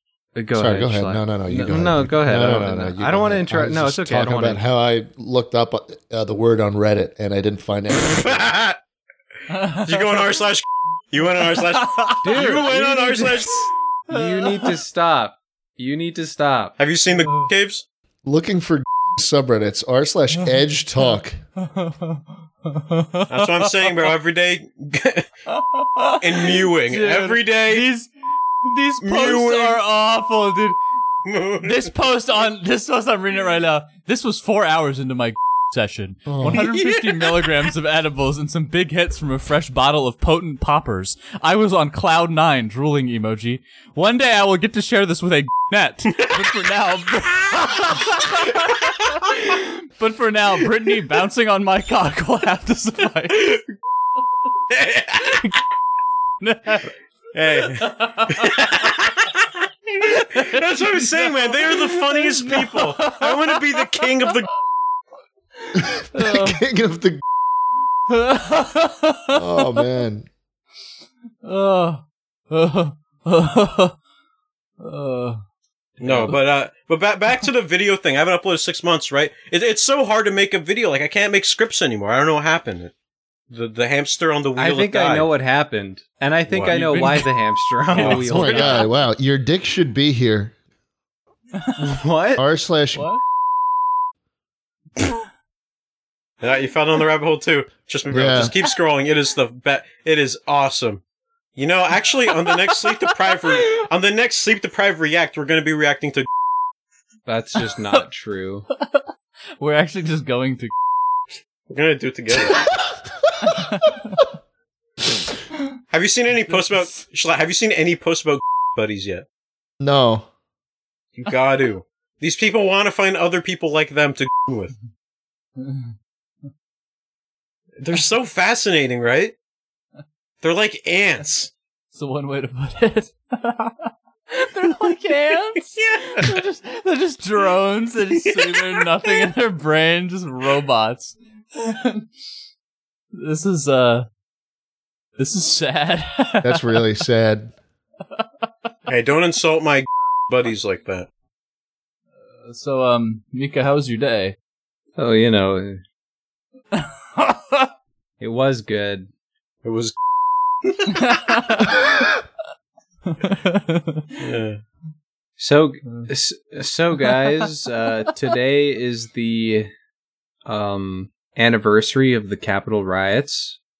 uh, Go Sorry, ahead. go ahead. Shlai. No, no, no. You no, go ahead. no, go ahead. No, no, I don't, no, no, you I don't go want ahead. to I interrupt. was No, just it's okay. I Talking don't about want to. how I looked up uh, the word on Reddit and I didn't find anything. you go on r slash. You went on r slash. Dude, you went on you r need slash. how- You need to stop. You need to stop. Have you seen the caves? Looking for subreddits r slash Oh, edge talk. That's what I'm saying, bro. Every day and mewing. Dude, Every day These these posts Mewing. are awful, dude. moon. This post on this post I'm reading it right now. This was four hours into my session. Oh. 150 milligrams of edibles and some big hits from a fresh bottle of potent poppers. I was on cloud nine, drooling emoji. One day I will get to share this with a net. But for now, but for now, Brittany bouncing on my cock will have to suffice. hey. That's what I'm saying, man. They are the funniest people. I want to be the king of the. King of the. Oh man. Uh, uh, uh, uh. No, but uh, but back back to the video thing. I haven't uploaded six months, right? It, it's so hard to make a video. Like I can't make scripts anymore. I don't know what happened. The the hamster on the wheel. I think I know what happened, and I think What? I know You've been- why the hamster on the Yeah, Oh my wheel. god! Wow, your dick should be here. Oh What? R slash. What? Yeah, you fell down the rabbit hole too. Just me, bro. Yeah. Just keep scrolling. It is the be- It is awesome. You know, actually, on the next sleep deprived re- on the next sleep deprived react, we're going to be reacting to. That's just not true. We're actually just going to. We're going to do it together. have you seen any posts about? Shla, have you seen any posts about buddies yet? No. You got to. These people want to find other people like them to with. They're so fascinating, right? They're like ants. It's the one way to put it. they're like ants. They're just, they're just drones. They just sitting there, nothing in their brain, just robots. this is uh, this is sad. That's really sad. Hey, don't insult my buddies like that. so um, Mika, how was your day? Oh, you know, it was good. It was. Yeah. So, s- so guys, uh, today is the um anniversary of the Capitol riots.